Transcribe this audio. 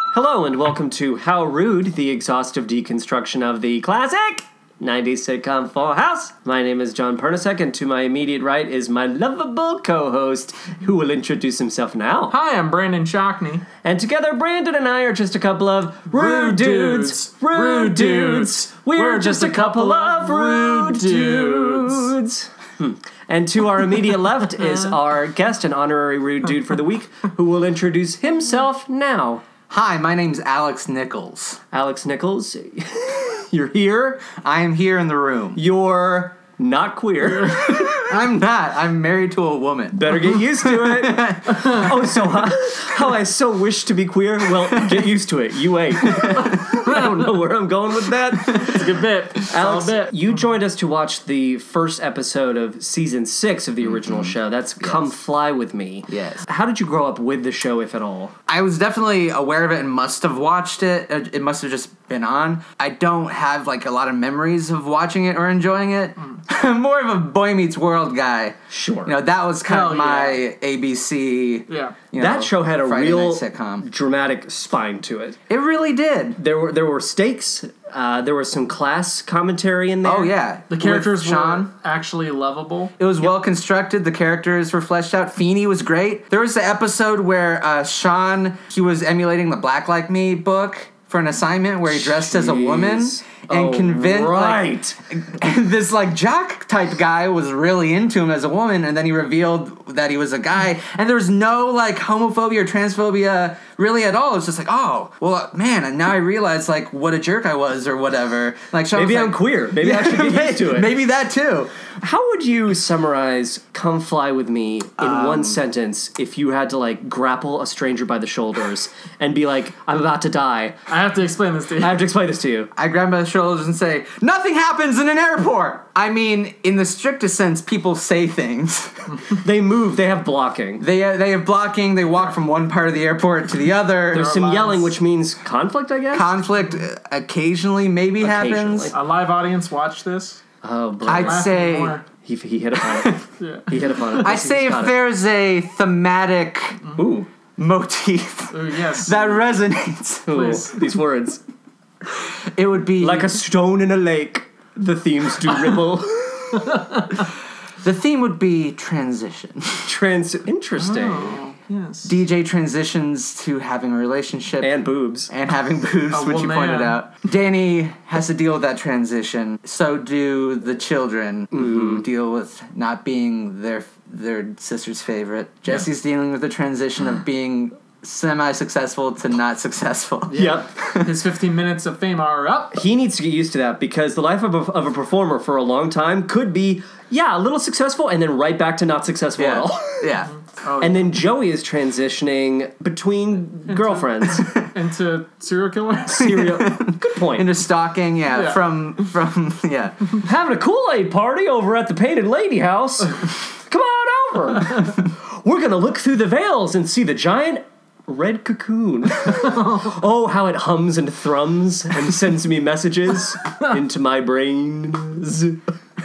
Hello and welcome to How Rude, the exhaustive deconstruction of the classic 90s sitcom Full House. My name is John Pernicek, and to my immediate right is my lovable co host, who will introduce himself now. Hi, I'm Brandon Shockney. And together, Brandon and I are just a couple of rude Rude dudes. dudes. Rude Rude dudes. dudes. We're just a couple of rude dudes. Hmm. And to our immediate left is our guest and honorary rude dude for the week, who will introduce himself now. Hi, my name's Alex Nichols. Alex Nichols, you're here. I am here in the room. You're not queer. I'm not. I'm married to a woman. Better get used to it. oh, so uh, how I so wish to be queer. Well, get used to it. You wait. I don't know where I'm going with that. It's a good bit. Alex, Solid bit. you joined us to watch the first episode of season six of the original show. That's Come Fly With Me. Yes. How did you grow up with the show, if at all? I was definitely aware of it and must have watched it. Uh, It must have just been on. I don't have like a lot of memories of watching it or enjoying it. Hmm. I'm more of a Boy Meets World guy. Sure. You know, that was kind Hell of yeah. my ABC. Yeah. you know, that show had a Friday real night sitcom. dramatic spine to it. It really did. There were there were stakes. Uh, there was some class commentary in there. Oh yeah. The characters With Sean. were actually lovable. It was well constructed. The characters were fleshed out. Feeney was great. There was the episode where uh, Sean he was emulating the Black Like Me book for an assignment where he dressed as a woman Jeez. and Oh, convinced right. this like jock type guy was really into him as a woman, and then he revealed that he was a guy. And there was no like homophobia or transphobia really at all. It's just like, oh, well, man, and now I realize like what a jerk I was or whatever. Like Sean Maybe was I'm like- queer. Maybe I should get used to it. Maybe that too. How would you summarize "Come Fly with Me" in one sentence if you had to like grapple a stranger by the shoulders and be like, "I'm about to die. I have to explain this to you. I have to explain this to you." I grab my shoulders and say, Nothing happens in an airport! I mean, in the strictest sense, people say things. They move. They have blocking. they, they have blocking, they walk from one part of the airport to the other. There's some lines. yelling, which means conflict, I guess. Conflict uh, occasionally maybe happens. Occasionally. A live audience watch this. oh, bro. I'd Laugh say- anymore. he, he hit upon it. Yeah. He hit upon it. Mm-hmm. I say if there's a thematic Ooh, motif Mm-hmm. Ooh, Uh, yes. that resonates, ooh, Please. these words it would be like a stone in a lake. The themes do ripple. the theme would be transition. Trans. Interesting. yes. DJ transitions to having a relationship. And boobs. and having boobs, Oh, which well, you pointed man. out. Danny has to deal with that transition. So do the children who deal with not being their their sister's favorite. Jesse's dealing with the transition of being semi successful to not successful. Yep. His 15 minutes of fame are up. he needs to get used to that because the life of a, of a performer for a long time could be yeah a little successful and then right back to not successful at Yeah. all yeah. Mm-hmm. Oh, and then joey is transitioning between girlfriends into serial killers. Serial- good point Into stalking, yeah, Yeah. From from yeah. having a kool-aid party over at the painted lady house come on over we're gonna look through the veils and see the giant red cocoon oh how it hums and thrums and sends me messages into my brains